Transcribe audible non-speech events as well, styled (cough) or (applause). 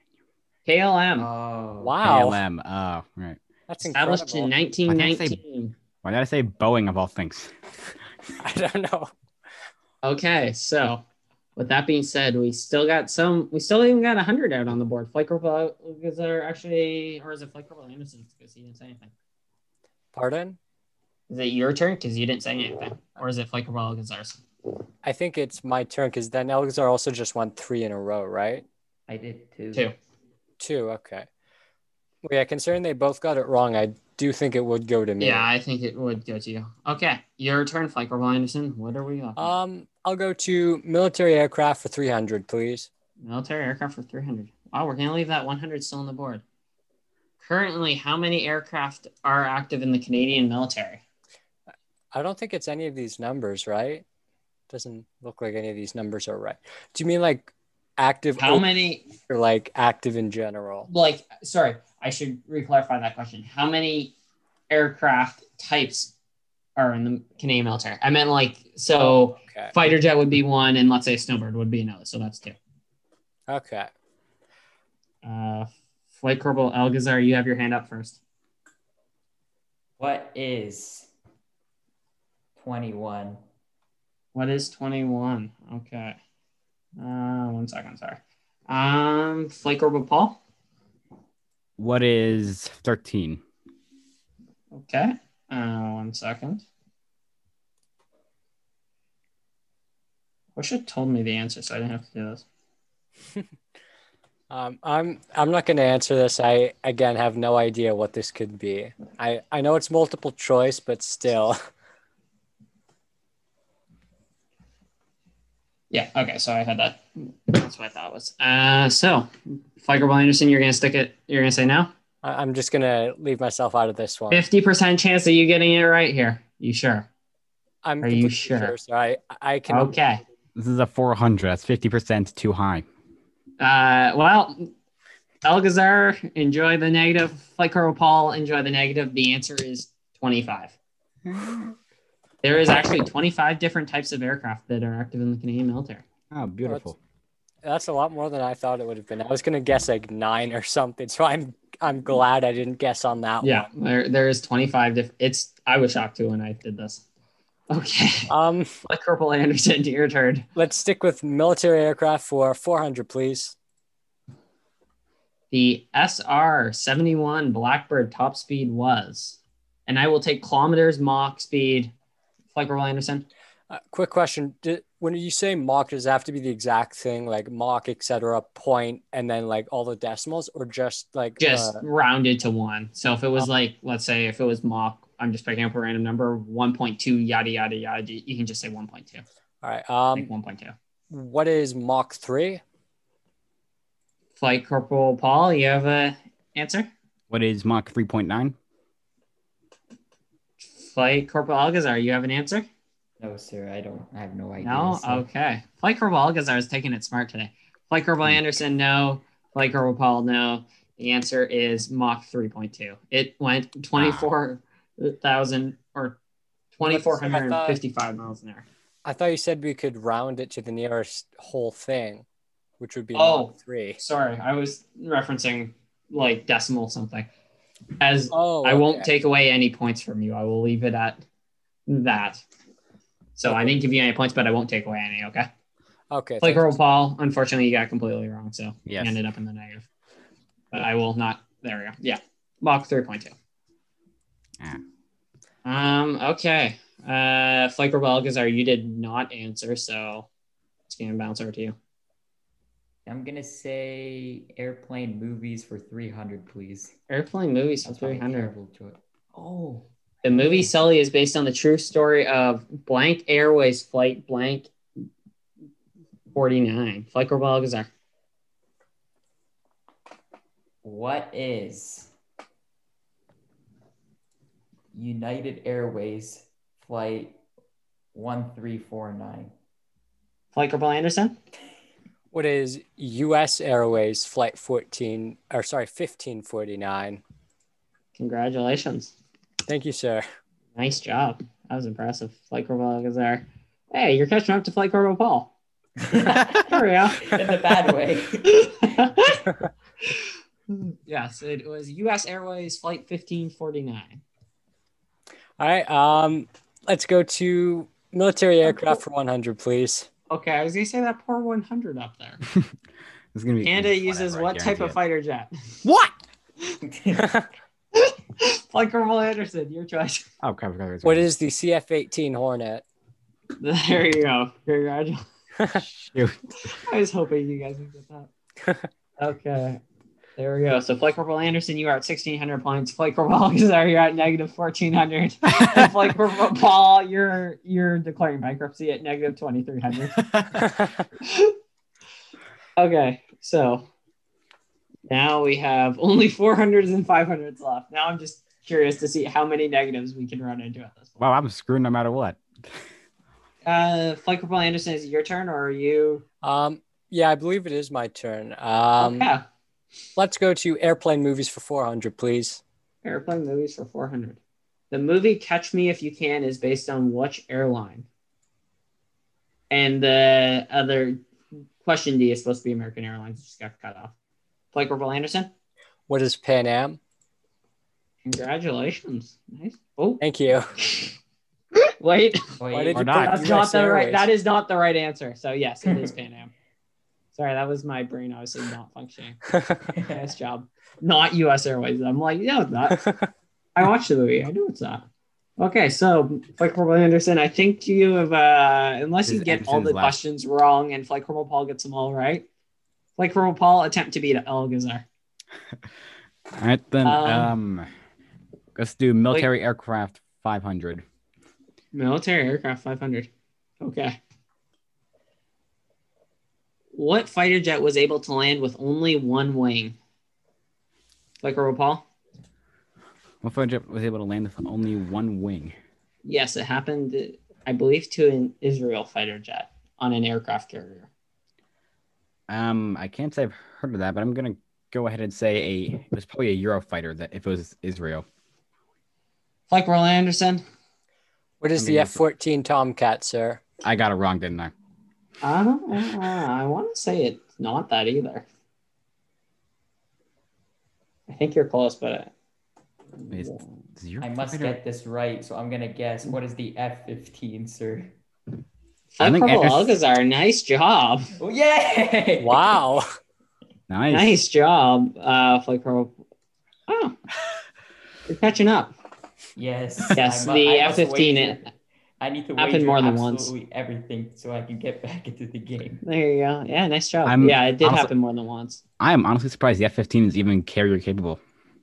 KLM, Oh, Wow. KLM. Oh, right. That's established in incredible. 1919. Why did I say Boeing of all things? (laughs) I don't know. Okay, so with that being said, we still got some. We still even got 100 out on the board. Flight Corporal Balgazar actually, or is it Flight Corporal Anderson? Because he didn't say anything. Pardon? Is it your turn? Because you didn't say anything. Or is it Flight Corporal Balgazar's? I think it's my turn because then Elgazar also just won three in a row, right? I did too. Two. Two. Okay. Well, yeah, considering they both got it wrong, I do think it would go to me. Yeah, I think it would go to you. Okay, your turn, Flight Corporal Anderson. What are we up? Um, I'll go to military aircraft for 300, please. Military aircraft for 300. Wow, we're going to leave that 100 still on the board. Currently, how many aircraft are active in the Canadian military? I don't think it's any of these numbers, right? Doesn't look like any of these numbers are right. Do you mean like active How open many, or like active in general? like, sorry, I should reclarify that question. How many aircraft types are in the Canadian military? I meant like, so Okay. fighter jet would be one, and let's say snowbird would be another. So that's two. Okay. Uh, Flight Corporal Algazar, you have your hand up first. What is 21? What is 21? Okay. Uh, one second, sorry. Um, Flake Orbital Paul. What is 13? Okay. Uh, one second. Wish it told me the answer so I didn't have to do this. Um, I'm I'm not going to answer this. I again have no idea what this could be. I I know it's multiple choice, but still. (laughs) Yeah, okay, so I had that. That's what I thought it was. Uh, so, Flake Orbital Anderson, you're going to stick it, you're going to say no? I- I'm just gonna leave myself out of this one. 50% chance of you getting it right here. You sure? I'm Are you completely sure? So I I can. Okay. This is a 400. That's 50% too high. Uh, well, Algazar, enjoy the negative. Flight Corporal Paul, enjoy the negative. The answer is 25. There is actually 25 different types of aircraft that are active in the Canadian military. Oh, beautiful. That's a lot more than I thought it would have been. I was gonna guess like nine or something. So I'm I'm glad I didn't guess on that Yeah, there, there is 25 diff- It's I was shocked too when I did this. Okay, (laughs) one. Um, Flight Corporal Anderson, to your turn. let's stick with military aircraft for 400, please. The SR 71 Blackbird top speed was, and I will take kilometers, Mach speed. Flight Corporal Anderson. Uh, quick question: Do, When you say mock, does it have to be the exact thing, like mock, etc., point, and then like all the decimals, or just like just uh, oh. rounded to one. So if it was like, let's say, if it was mock, I'm just picking up a random number, 1.2, yada, yada, yada, you can just say 1.2. all right. Like Um, 1.2. what is mock three? Flight Corporal Paul, you have a answer? What is Mach 3.9? Flight Corporal Algazar, you have an answer? No, sir, I don't. I have no idea. No? so- Okay. Flight Corporal Algazar is taking it smart today. Flight Hmm. Corporal Anderson, no. Flight Corporal Paul, no. The answer is Mach 3.2. It went 24,000 or That's what I thought. 2,455 miles an hour. I thought you said we could round it to the nearest whole thing, which would be Oh. Mach three. Sorry, I was referencing like decimal something. As Oh, I won't okay. take away any points from you, I will leave it at that. So I didn't give you any points, but I won't take away any. Okay. Okay, Like thank you. Earl Paul, unfortunately, you got completely wrong, so Yes. you ended up in the negative. But I will not. There we go. Yeah, Mach three point two. Ah. Um. Okay. Uh, Flaker Balgazar, you did not answer, so it's gonna bounce over to you. I'm gonna say airplane movies for 300, please. Airplane movies for That's probably a 300. terrible choice. Oh, The movie Sully is based on the true story of blank Airways flight blank 49. Flight Corporal Alcazar. what is United Airways flight 1349? Flight Corporal Anderson? What is U.S. Airways Flight 14 or sorry 1549? Congratulations. Thank you, sir. Nice job. That was impressive. Flight Corporal Alcazar. Hey, you're catching up to Flight Corporal Paul. (laughs) There we go. In the bad way. (laughs) yes, it was U.S. Airways Flight 1549. All right, um, let's go to military aircraft for 100, please. (laughs) Okay, I was gonna say that poor 100 up there. It's gonna be (laughs) Canada whatever, uses I what type guarantee of fighter jet? (laughs) it. What? Flight Corporal Anderson, your choice. Oh, crap, crap, crap, What is the CF-18 Hornet? (laughs) There you go. Congratulations. Shoot. (laughs) I was hoping you guys would get that. okay. There we go. So Flight Corporal Anderson, you are at 1600 points. Flight Corporal (laughs) Alcazar, you're at negative 1400. and Flight Corporal Paul, you're you're declaring bankruptcy at negative 2300. okay, so now we have only 400s and 500s left. Now I'm just curious to see how many negatives we can run into at this point. Wow, I'm screwed no matter what. Uh, Flight Corporal Anderson, is it your turn or are you? um, yeah, I believe it is my turn. Um, okay. Let's go to airplane movies for 400, please. Airplane movies for 400. The movie Catch Me If You Can is based on which airline? And the other question D is supposed to be American Airlines, just got cut off. Flight Corporal Anderson, What is Pan Am? congratulations. Nice. Oh, Thank you. wait. Why did Wait, you not. put That's US not the right. Airways? That is not the right answer. So yes, it is Pan Am. Sorry, that was my brain obviously not functioning. (laughs) (laughs) Nice job. Not U.S. Airways. I'm like, yeah, it's not. I watched the movie. I know it's not. Okay, so Flight Corporal Anderson, I think you have, uh, unless This you is get all Anderson's the last. questions wrong and Flight Corporal Paul gets them all right, Flight Corporal Paul attempt to beat Elgazar. All right, then. Um, Um, let's do military aircraft 500. Military aircraft 500. Okay. What fighter jet was able to land with only one wing? Flight Corporal Paul? What fighter jet was able to land with only one wing? Yes, it happened, I believe, to an Israel fighter jet on an aircraft carrier. Um, I can't say I've heard of that, but I'm gonna go ahead and say a. It was probably a Eurofighter that if it was Israel. Flight Corporal Anderson? (laughs) what is I the mean, F-14 Tomcat, sir? I got it wrong, didn't I? I don't. Uh, I want to say it's not that either. I think you're close, but Is- Is it I must Eurofighter? get this right, so I'm gonna guess. What is the F-15, (laughs) sir? I I think Corporal Anderson- Alcazar, nice job, Oh yeah! Wow. (laughs) Nice. nice job, uh, Flight Corporal. Oh, (laughs) you're catching up. Yes. (laughs) Yes, mu- the must F-15 wager- I need to happened wager more than once. absolutely everything so I can get (laughs) back into the game. There you go. Yeah, nice job. I'm- yeah, it did honestly- happen more than once. I am honestly surprised the F-15 is even carrier capable.